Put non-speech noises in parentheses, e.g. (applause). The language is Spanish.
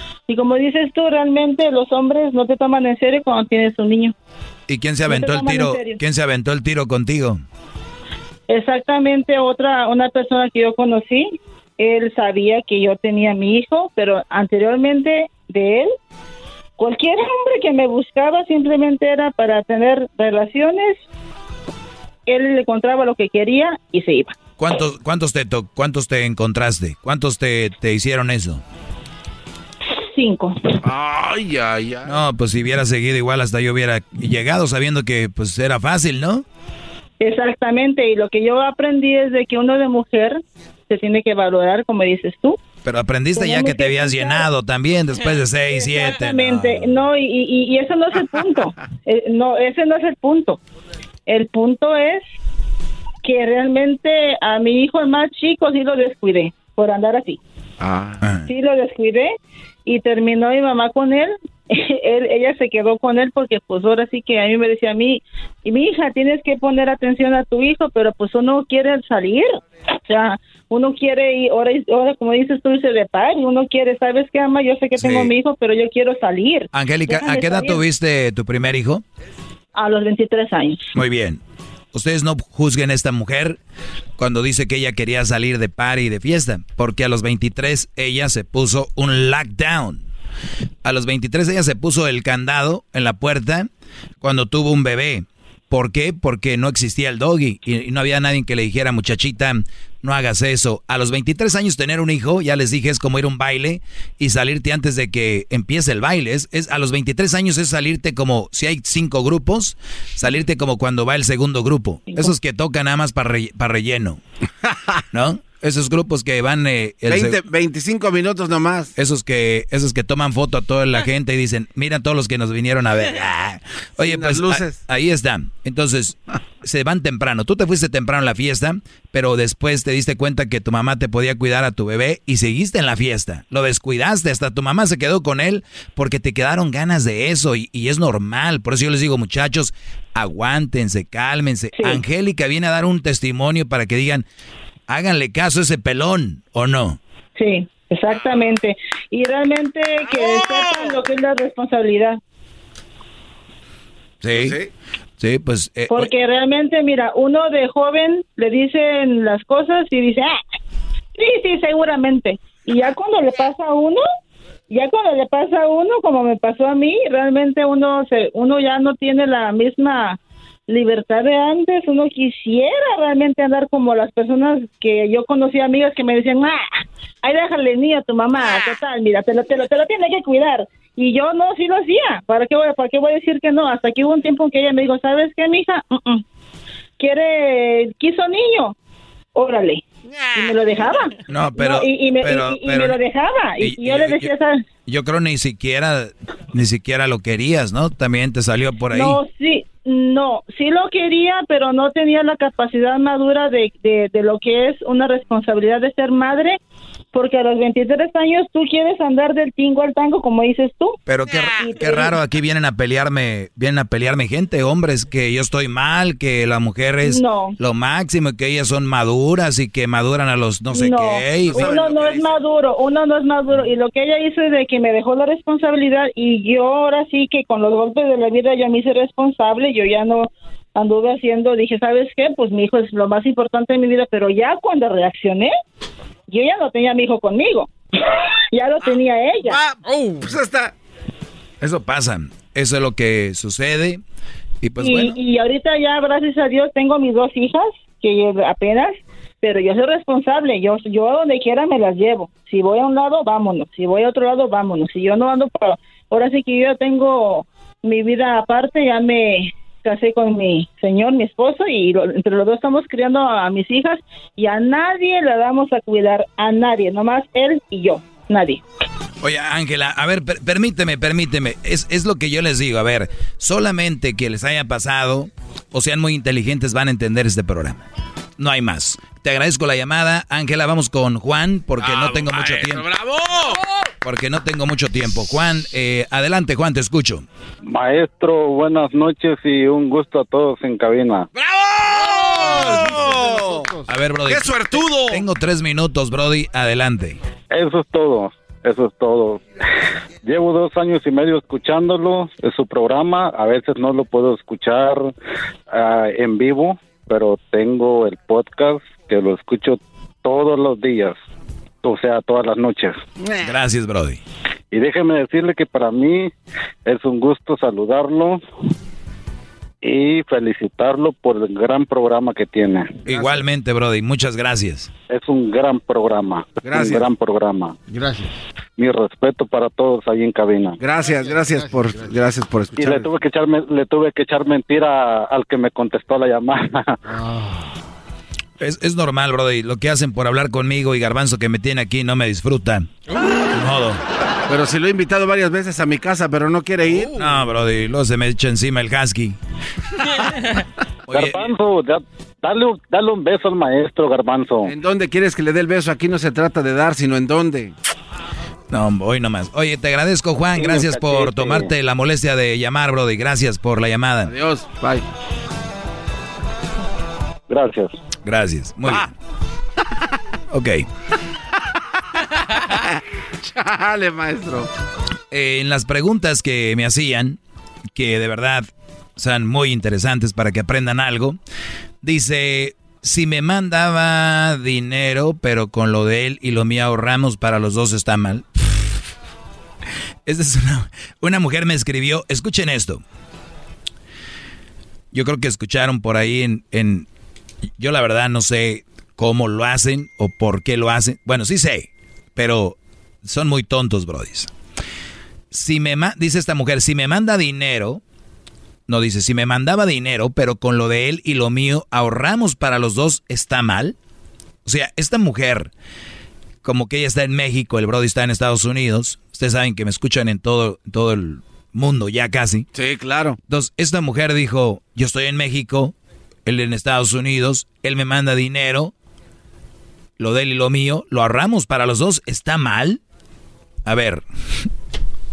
Y como dices tú, realmente los hombres no te toman en serio cuando tienes un niño. ¿Y quién se No aventó el tiro? ¿Quién se aventó el tiro contigo? Exactamente, otra, una persona que yo conocí, él sabía que yo tenía mi hijo, pero anteriormente de él, cualquier hombre que me buscaba simplemente era para tener relaciones, él le encontraba lo que quería y se iba. ¿Cuántos, cuántos te to- cuántos te encontraste? ¿Cuántos te, te hicieron eso? Cinco. Ay, ay, ay. No, pues si hubiera seguido igual hasta yo hubiera llegado sabiendo que pues era fácil, ¿no? Exactamente, y lo que yo aprendí es de que uno de mujer se tiene que valorar, como dices tú. Pero aprendiste ya que te habías pensar- llenado también después de seis, siete. Exactamente, no, y, y, y eso no es el punto. (laughs) Eh, no, ese no es el punto. El punto es que realmente a mi hijo el más chico sí lo descuidé por andar así. Ah. Sí lo descuidé y terminó mi mamá con él (laughs) él, ella se quedó con él porque pues ahora sí que a mí me decía a mí, y mi hija, tienes que poner atención a tu hijo, pero pues uno quiere salir, o sea, uno quiere ir, ahora, ahora como dices tú, irse de par, uno quiere, ¿sabes qué, ama? Yo sé que tengo mi hijo, pero yo quiero salir. Angélica, ¿a qué edad salir. tuviste tu primer hijo? A los 23 años. Muy bien. Ustedes no juzguen a esta mujer cuando dice que ella quería salir de party y de fiesta, porque a los 23 ella se puso un lockdown. A los 23 ella se puso el candado en la puerta cuando tuvo un bebé. ¿Por qué? Porque no existía el doggy y, no había nadie que le dijera, muchachita, no hagas eso. A los 23 años tener un hijo, ya les dije, es como ir a un baile y salirte antes de que empiece el baile. Es, es- a los 23 años es salirte como, si hay cinco grupos, salirte como cuando va el segundo grupo. Esos que tocan nada más para relleno. ¿No? Esos grupos que van... eh, el 20, se- 25 minutos nomás. esos que, esos que toman foto a toda la (laughs) gente y dicen, mira todos los que nos vinieron a ver. (laughs) Ah. Oye, Sin pues las luces. a- ahí están. Entonces, se van temprano. Tú te fuiste temprano a la fiesta, pero después te diste cuenta que tu mamá te podía cuidar a tu bebé y seguiste en la fiesta. Lo descuidaste, hasta tu mamá se quedó con él porque te quedaron ganas de eso y, y es normal. Por eso yo les digo, muchachos, aguántense, cálmense. Angélica viene a dar un testimonio para que digan, háganle caso a ese pelón, ¿o no? Sí, exactamente. Y realmente que sepan lo que es la responsabilidad. Sí. Sí, pues... eh, Porque realmente, mira, uno de joven le dicen las cosas y dice, ah, sí, sí, seguramente. Y ya cuando le pasa a uno, ya cuando le pasa a uno, como me pasó a mí, realmente uno se, uno ya no tiene la misma libertad de antes. Uno quisiera realmente andar como las personas que yo conocí, amigas que me decían, ah, ahí déjale el niño a tu mamá, total, mira, te lo, te lo, te lo tiene que cuidar. Y yo no, sí lo hacía. ¿Para qué voy, para qué voy a decir que no? Hasta que hubo un tiempo en que ella me dijo, ¿sabes qué, mija? Mm. Quiere, quiso niño. Órale. Y me lo dejaba. No, pero... No, y, y me, pero- y- y pero- me lo dejaba. Y, y- y yo le decía, ¿sabes? Yo creo ni siquiera, ni siquiera lo querías, ¿no? También te salió por ahí. No, sí, no, sí lo quería, pero no tenía la capacidad madura de, de, de lo que es una responsabilidad de ser madre, porque a los 23 años tú quieres andar del tingo al tango, como dices tú. Pero qué, qué raro, aquí vienen a pelearme, vienen a pelearme gente, hombres, que yo estoy mal, que la mujer es No. lo máximo, que ellas son maduras y que maduran a los no sé no, qué. y- uno no es maduro, uno no es maduro. Y lo que ella hizo es de que me dejó la responsabilidad y yo ahora sí que con los golpes de la vida ya me hice responsable, yo ya no anduve haciendo, dije, ¿sabes qué? Pues mi hijo es lo más importante en mi vida, pero ya cuando reaccioné, yo ya no tenía a mi hijo conmigo, (laughs) ya lo tenía ella. pues hasta... Eso pasa, eso es lo que sucede. Y pues y, bueno, y ahorita ya, gracias a Dios, tengo mis dos hijas, que apenas, pero yo soy responsable, yo, yo a donde quiera me las llevo. Si voy a un lado, vámonos. Si voy a otro lado, vámonos. Si yo no ando para... Ahora sí que yo ya tengo mi vida aparte, ya me casé con mi señor, mi esposo, y lo- entre los dos estamos criando a mis hijas y a nadie la damos a cuidar, a nadie, nomás él y yo, nadie. Oye, Ángela, a ver, per- permíteme, permíteme. Es, es lo que yo les digo. A ver, solamente que les haya pasado o sean muy inteligentes van a entender este programa. No hay más. Te agradezco la llamada. Ángela, vamos con Juan porque no tengo mucho tiempo. ¡Bravo! Porque no tengo mucho tiempo. Juan, eh, adelante, Juan, te escucho. Maestro, buenas noches y un gusto a todos en cabina. A ver, Brody. ¡Qué suertudo! Tengo tres minutos, Brody. Adelante. Eso es todo, eso es todo. (laughs) Llevo dos años y medio escuchándolo, es su programa, a veces no lo puedo escuchar ah, en vivo, pero tengo el podcast que lo escucho todos los días, o sea, todas las noches. Gracias, Brody. Y déjeme decirle que para mí es un gusto saludarlo y felicitarlo por el gran programa que tiene. Igualmente, Brody. Muchas gracias. Es un gran programa. Gracias. Un gran programa. Gracias. Mi respeto para todos ahí en cabina. Gracias, gracias por, gracias por Y escuchar. le tuve que echar, le tuve que echar mentira al que me contestó la llamada. Es, es normal, Brody. Lo que hacen por hablar conmigo y Garbanzo que me tiene aquí no me disfrutan. Modo. Pero si lo he invitado varias veces a mi casa, pero no quiere ir. No, Brody. Luego se me echa encima el husky. (laughs) Garbanzo, da- dale, un- dale un beso al maestro, Garbanzo. ¿En dónde quieres que le dé el beso? Aquí no se trata de dar, sino en dónde. No, hoy nomás. Oye, te agradezco, Juan. Gracias por tomarte la molestia de llamar, Brody. Gracias por la llamada. Adiós. Bye. Gracias. Gracias. Muy bien. Ok. Chale, maestro. en las preguntas que me hacían, que de verdad son muy interesantes para que aprendan algo, dice, si me mandaba dinero, pero con lo de él y lo mío ahorramos para los dos está mal. (laughs) Esa es una, una mujer me escribió, escuchen esto. Yo creo que escucharon por ahí en, en, yo la verdad no sé cómo lo hacen o por qué lo hacen. Bueno, sí sé, pero son muy tontos, brodis. Si me dice esta mujer, si me manda dinero, no dice, si me mandaba dinero, pero con lo de él y lo mío ahorramos para los dos, ¿está mal? O sea, esta mujer, como que ella está en México, el Brody está en Estados Unidos, ustedes saben que me escuchan en todo, todo el mundo, ya casi. Sí, claro. Entonces, esta mujer dijo, yo estoy en México, él en Estados Unidos, él me manda dinero, lo de él y lo mío, lo ahorramos para los dos, ¿está mal? A ver,